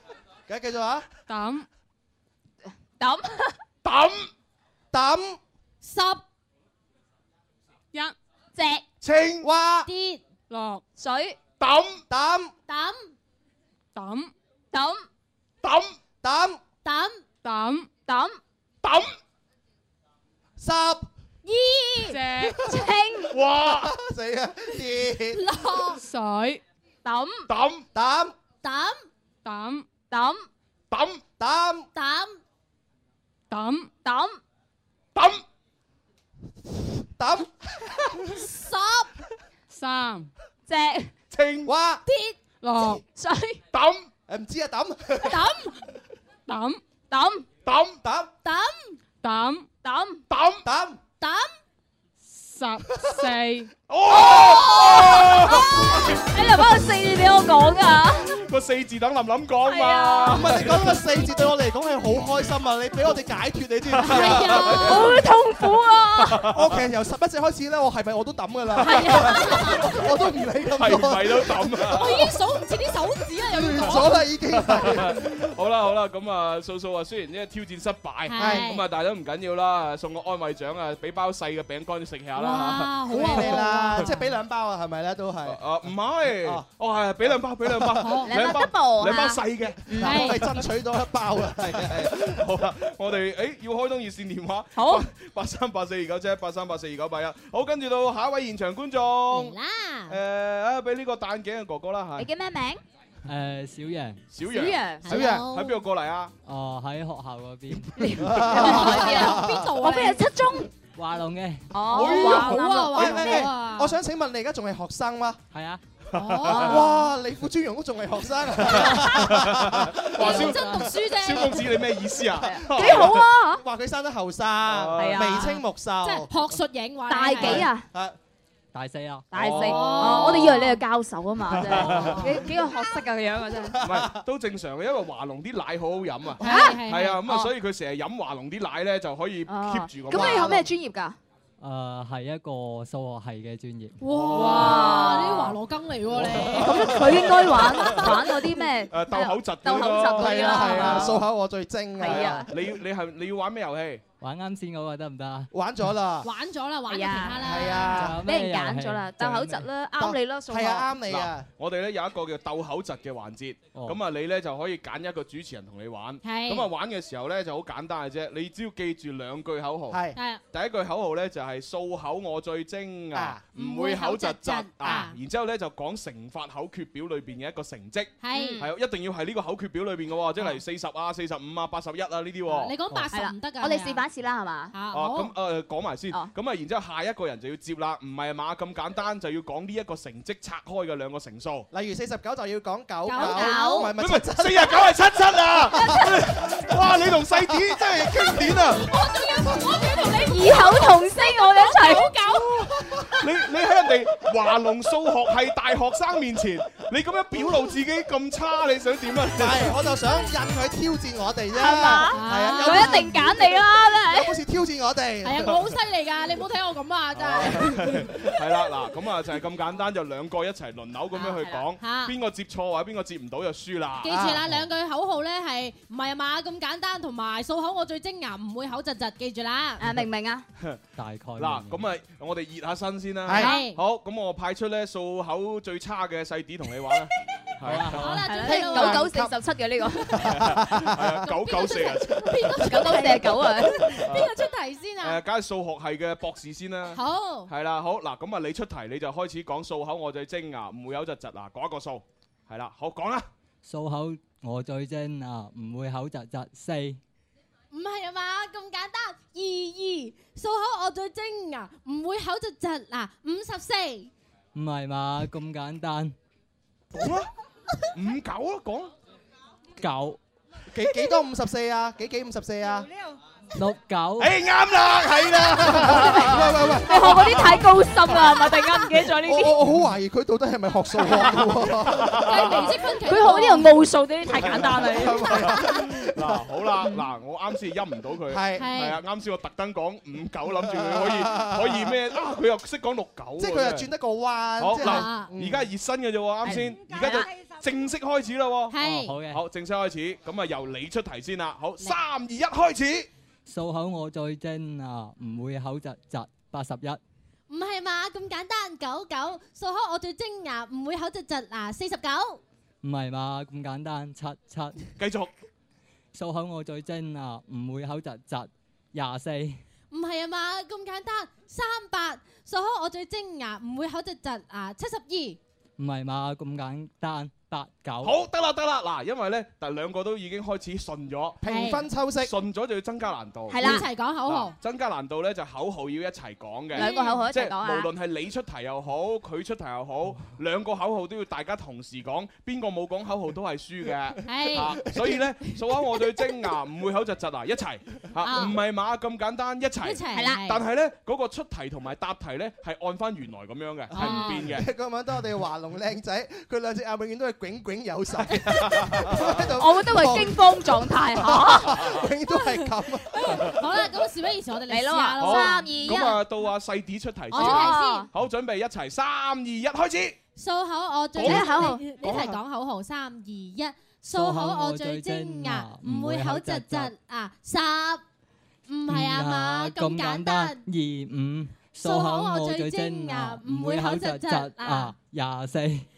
繼繼續啊！抌抌抌抌十一隻青蛙跌落水抌抌抌抌抌抌抌抌抌抌抌十二隻青哇！ 死啊！跌落水抌抌抌抌抌抌抌抌抌抌抌抌抌十三隻青蛙跌落水抌誒唔知啊抌抌抌抌抌抌抌抌抌抌抌抌十四。哦哦哎你留翻個四字俾我講啊㗎。個四字等林林講係啊嘛，唔係你講個 四字對我嚟講係好開心啊！你俾我哋解脱，你知唔知係啊啊？好痛苦啊！ 我其實由十一隻開始咧，我係咪我都抌㗎啦？係啊 我都唔理咁多。係咪都抌啊 我已經數唔切啲手指啦，又要講咗啦已經 好啦好啦，咁啊，素素啊，雖然呢個挑戰失敗，係咁啊，但係都唔緊要啦，送個安慰獎啊，俾包細嘅餅乾食下哇！啦。好你哋啦，即係俾兩包啊，係咪咧？都係。啊，唔係，哦係，俾兩包，俾兩包，兩包 double 啊兩包細嘅，嗯係我哋爭取到一包 啊係係好啦，我哋誒要開通熱線電話，好， 八三八四二九七，八三八四二九八一，好，跟住到下一位現場觀眾，誒啊，俾呢個戴眼鏡嘅哥哥啦嚇，你叫咩名？誒小楊，小楊小楊小楊 Hello 喺邊度過嚟啊？哦喺學校嗰邊，à? 邊度啊？我邊日七中。華龍嘅，哦哎呀華龍好啊！喂華龍喂好啊，我想請問你而家仲係學生嗎？係啊，哇！你副尊容都仲係學生啊！ 哇，認蕭真讀書啫蕭公子你咩意思啊？幾好啊！話佢生得後生，眉清目秀，即係學術影話大幾啊？啊！大四啊，大四，哦哦我哋以為你係教授啊嘛，真係幾幾個學識嘅樣啊，真係。唔係都正常嘅，因為華龍啲奶好好飲啊，係係係啊，咁啊，哦所以佢成日飲華龍啲奶咧，就可以 keep 住咁。咁你學咩專業㗎？誒係一個數學系嘅專業，哇！呢啲華羅庚嚟喎你，咁佢應該玩玩 嗰啲咩？誒鬥口窒鬥口窒嗰啲係啦啊係啊，係嘛數口我最精啊！你要你係你要玩咩遊戲？玩啱先嗰個得唔得啊？玩咗啦玩咗啦，玩咗其他啦，係啊俾人揀咗啦，鬥口窒啦，啱你啦，數學。嗱！我哋咧有一個叫鬥口窒嘅環節，咁啊你咧就可以揀一個主持人同你玩。係咁啊玩嘅時候咧就好簡單嘅啫，你只要記住兩句口號。係係第一句口號咧就係數口我最精啊，唔會口窒窒啊。然之後咧就講乘法口訣表裏邊嘅一個成績。係係啊一定要係呢個口訣表裏邊嘅喎，即係例如四十啊、四十五啊、八十一啊呢啲喎。你講八啊十唔得㗎，我哋試版一次啦，係嘛？啊哦，咁誒講埋先，咁啊，然之後下一個人就要接啦，唔係嘛咁簡單，就要講呢一個成績拆開嘅兩個成數。例如四十九就要講九九，唔唔係係唔係唔係四廿九係七七啊！哇，你同細子真係經典啊！異口同聲，我哋一齊。好你你喺人哋華龍數學系大學生面前，你咁樣表露自己咁差，你想點啊？ 係，我就想引佢挑戰我哋啫，係嘛係啊，有佢一定揀你啦真係有冇事挑戰我哋？係啊，我好犀利㗎，你唔好睇我咁啊，真係。 係啦，嗱，咁啊就係咁簡單，就兩個一齊輪流咁樣去講啊，邊個接錯或者邊個接唔到就輸啦。記住啦，兩句口號咧係唔係嘛咁簡單，同埋數口我最精牙，唔會口窒窒，記住啦。誒明唔明啊？ 大概嗱，咁啊，我哋熱下身先啦。係好，咁我派出咧數口最差嘅細啲同你玩啦。係啊， 好啦係啦九九四十七 嘅呢係啊，九九四啊，個，九九四十九 啊。邊個出題先啊？誒，梗係數學系嘅博士先啦。好係啦，好嗱，咁啊，你出題你就開始講數口，我最精啊，唔會有窒窒啊，講一個數。係啦，好講啦。數口我最精啊，唔會口窒窒四。唔係啊嘛，咁簡單。二二數口我最精牙，唔會口窒窒嗱，五十四。唔係嘛，咁簡單。講啊，五九啊，講九幾幾多五十四啊？幾幾五十四啊？六九。誒啱啦，係啦。喂喂喂， 你學嗰啲太高深啦，係咪？突然間唔記得咗呢啲。我我我好懷疑佢到底係咪學數學嘅喎？佢學呢個奧數啲太 簡 單啦。嗱，好啦，嗱，我啱先陰唔到佢，係係啊，啱先我特登講五九，諗住佢可以可以咩啊？佢又識講六九喎，即係佢又真轉得個彎。好即係嗱，而家係熱身嘅啫喎，啱先，而家就正式開始啦喎。係哦好嘅好正式開始，咁啊由你出題先啦。好，三二一開始。數口我最精啊，唔會口窒窒八十一。唔係嘛，咁簡單。九九數口我最精牙，唔會口窒窒嗱，四十九。唔係嘛，咁簡單七七。繼續。數口我最精啊，唔會口窒窒廿四。唔係啊嘛，咁簡單。三八數口我最精牙，唔會口窒窒啊，七十二。唔係嘛，咁簡單八九。好，得啦得啦，嗱，因為咧，但兩個都已經開始順咗，平分秋色，順咗就要增加難度，係啦一齊講口號嗱，增加難度咧就口號要一齊講嘅，兩個口號一齊即係講啊無論係你出題又好，佢出題又好，嗯兩個口號都要大家同時講，邊個冇講口號都係輸嘅， 係啊，所以咧，數下我對精牙唔會口窒窒啊，一齊嚇，啊唔係馬咁簡單，一齊，一齊係啦但係咧嗰個出題同埋答哦題咧係按翻原來咁樣嘅，係唔變 嘅。咁樣都我哋華龍靚仔，佢兩隻眼永遠都係炯炯有神，喺度我覺得佢驚慌狀態啊嚇永遠都哦係咁。好啦，咁啊事不宜遲，我哋嚟啊試嚟咯下啦，好三二一，咁啊，到阿細啲出題先。我出題先好，準備一齊，三二一，開始。數啊口我最講口號你你題講口號，三二一，數口我最精啊牙，唔會口窒窒啊，十唔係啊嘛，咁簡單。二五，數數口口我我最最精精啊啊，唔唔會會口口窒窒窒窒啊啊，廿四，